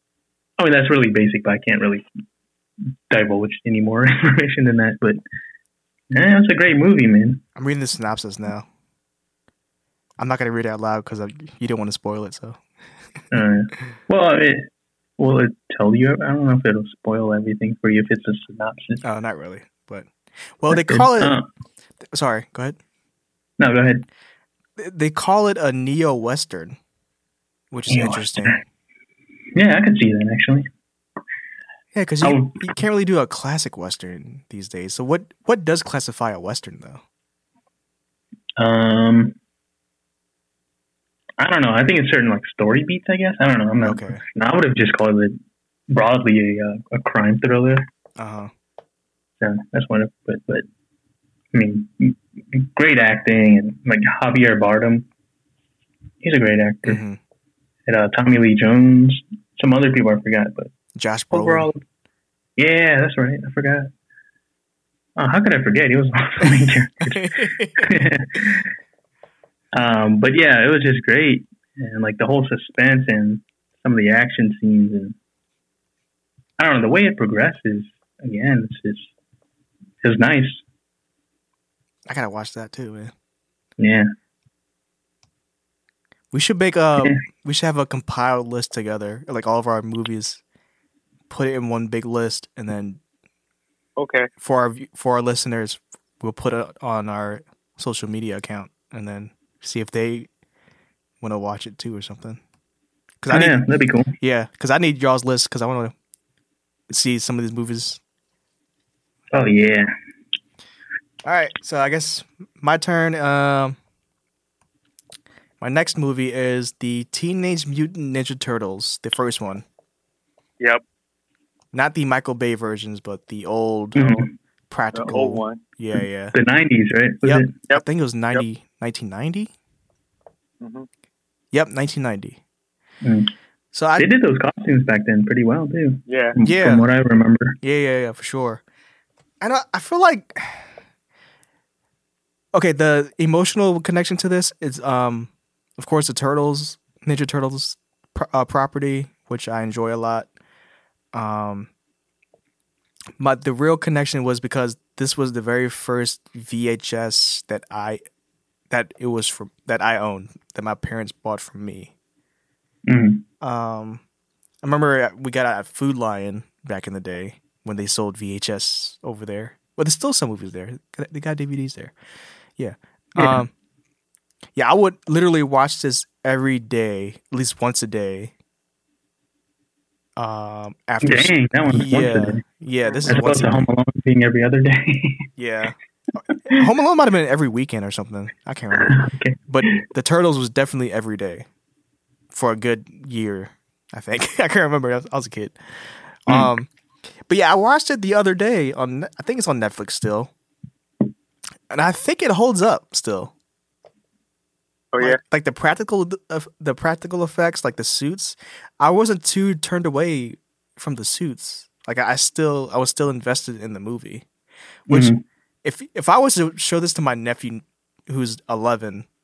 i mean that's really basic but i can't really divulge any more information than that but eh, that's a great movie man I'm reading the synopsis now. I'm not gonna read it out loud because you don't want to spoil it. So uh, well it will it tell you i don't know if it'll spoil everything for you if it's a synopsis Oh, not really. But well, Oh, they call it. Uh, Sorry, go ahead. no go ahead They- They call it a neo western, which is interesting. Yeah, Neo-Western. yeah i could see that actually 'cause I you, would- you can't really do a classic western these days. So what what does classify a western though? Um, I don't know. I think it's certain like story beats. I guess I don't know. I'm not. Okay. No, I would have just called it broadly a uh, a crime thriller. Uh huh. So that's one. Of, but but I mean, great acting and like Javier Bardem. He's a great actor. hmm And uh, Tommy Lee Jones. Some other people I forgot, but Josh Brolin. overall, yeah, that's right. I forgot. Oh, how could I forget? He was one of the main characters. um, but yeah, it was just great, and like the whole suspense and some of the action scenes, and I don't know the way it progresses. Again, it's just it was nice. I gotta watch that too, man. Yeah, We should make a Yeah. we should have a compiled list together, like all of our movies, put it in one big list, and then Okay. for our view- for our listeners, we'll put it on our social media account, and then see if they want to watch it too or something. Cause I oh, need, yeah, that'd be cool. yeah, because I need y'all's list because I want to see some of these movies. Oh yeah, All right, so I guess my turn. Um, my next movie is the Teenage Mutant Ninja Turtles, the first one. Yep. not the Michael Bay versions, but the old Mhm. The practical old one. Yeah, yeah. the nineties, right? Was Yep. it? I think it was 90, 1990. hmm Yep, nineteen ninety. Mm. So I They did those costumes back then pretty well too. Yeah. from- Yeah. from what I remember. yeah yeah yeah for sure, and I, I feel like okay the emotional connection to this is um of course the turtles Ninja Turtles pro- uh, property which I enjoy a lot. Um, but the real connection was because this was the very first VHS that I that it was from that I owned that my parents bought from me. Mm. Um, I remember uh, we got out at Food Lion back in the day when they sold VHS over there. Well, there's still some movies there. They got DVDs there. Yeah. Yeah. Um, yeah, I would literally watch this every day, at least once a day. Um, after Dang, that one's once yeah, a day. yeah, this As is opposed once to a Home Alone being every other day. yeah. Home Alone might have been every weekend or something. I can't remember. okay. But the Turtles was definitely every day for a good year, I think. I can't remember. I was, I was a kid. Hmm. Mm. Um, but yeah, I watched it the other day on. I think it's on Netflix still, and I think it holds up still. Oh Like- yeah. Like, the practical, of- the practical effects, like the suits. I wasn't too turned away from the suits. Like I I still, I was still invested in the movie, which Mhm. if if I was to show this to my nephew who's 11,